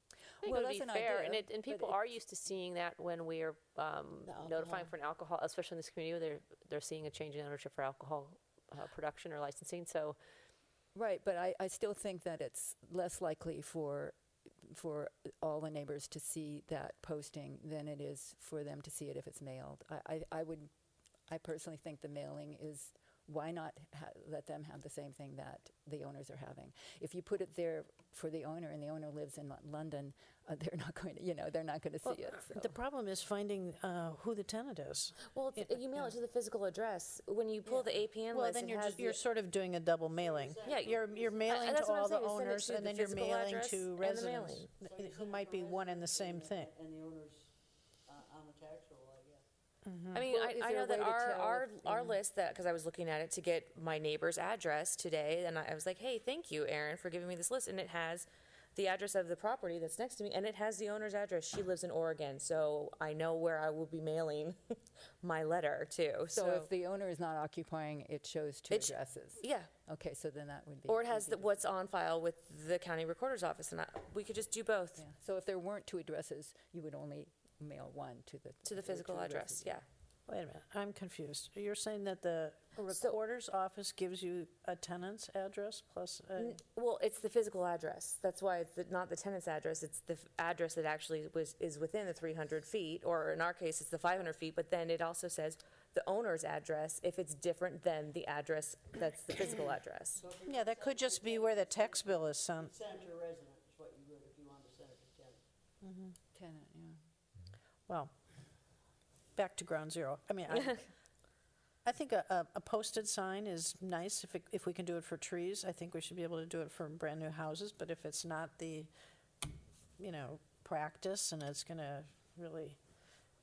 I think Well, it would be that's an fair, idea, and, it, and but people it- are used to seeing that when we are um, The notifying alcohol. for an alcohol, especially in this community, they're they're seeing a change in ownership for alcohol uh, production or licensing. So Right, but I, I still think that it's less likely for for all the neighbors to see that posting than it is for them to see it if it's mailed. I, I, I would, I personally think the mailing is, why not ha- let them have the same thing that the owners are having? If you put it there for the owner and the owner lives in Lo- London, uh, they're not going to, you know, they're not going to see it. So. The problem is finding uh, who the tenant is. Well, it's, you mail it to the physical address. When you pull the APN Well, list, then it you're, has just- you're the- sort of doing a double mailing. Yeah, you- You're, you're mailing to that's what I'm all the saying, send it owners, to and the then you're physical mailing address to and the residents, mailing. th- who might be one and the same thing. And the owner's uh, on the tax roll, I guess. I mean, Well, is I, I there a know that way to our tell our, if, our list that because I was looking at it to get my neighbor's address today, and I, I was like, "Hey, thank you, Aaron, for giving me this list." And it has the address of the property that's next to me, and it has the owner's address. She lives in Oregon, so I know where I will be mailing my letter to. So, So, if the owner is not occupying, it shows two It sh- addresses. yeah, Okay, so then that would be. or it has easy the, to- what's on file with the county recorder's office, and I, we could just do both Yeah, so if there weren't two addresses, you would only mail one to the. to the or physical two address. addresses, Yeah. Wait a minute, I'm confused. You're saying that the recorder's office gives you a tenant's address plus a- N- Well, it's the physical address. That's why it's the, not the tenant's address. It's the f- address that actually was, is within the 300 feet, or in our case, it's the 500 feet. But then it also says the owner's address if it's different than the address that's the physical address. Yeah, that could just be where the tax bill is sent. Send it to a resident is what you would if you wanted to send it to a tenant. Tenant, yeah. Well, back to ground zero. I mean, I, I think a, a- a posted sign is nice if, it, if we can do it for trees. I think we should be able to do it for brand new houses, but if it's not the, you know, practice and it's going to really,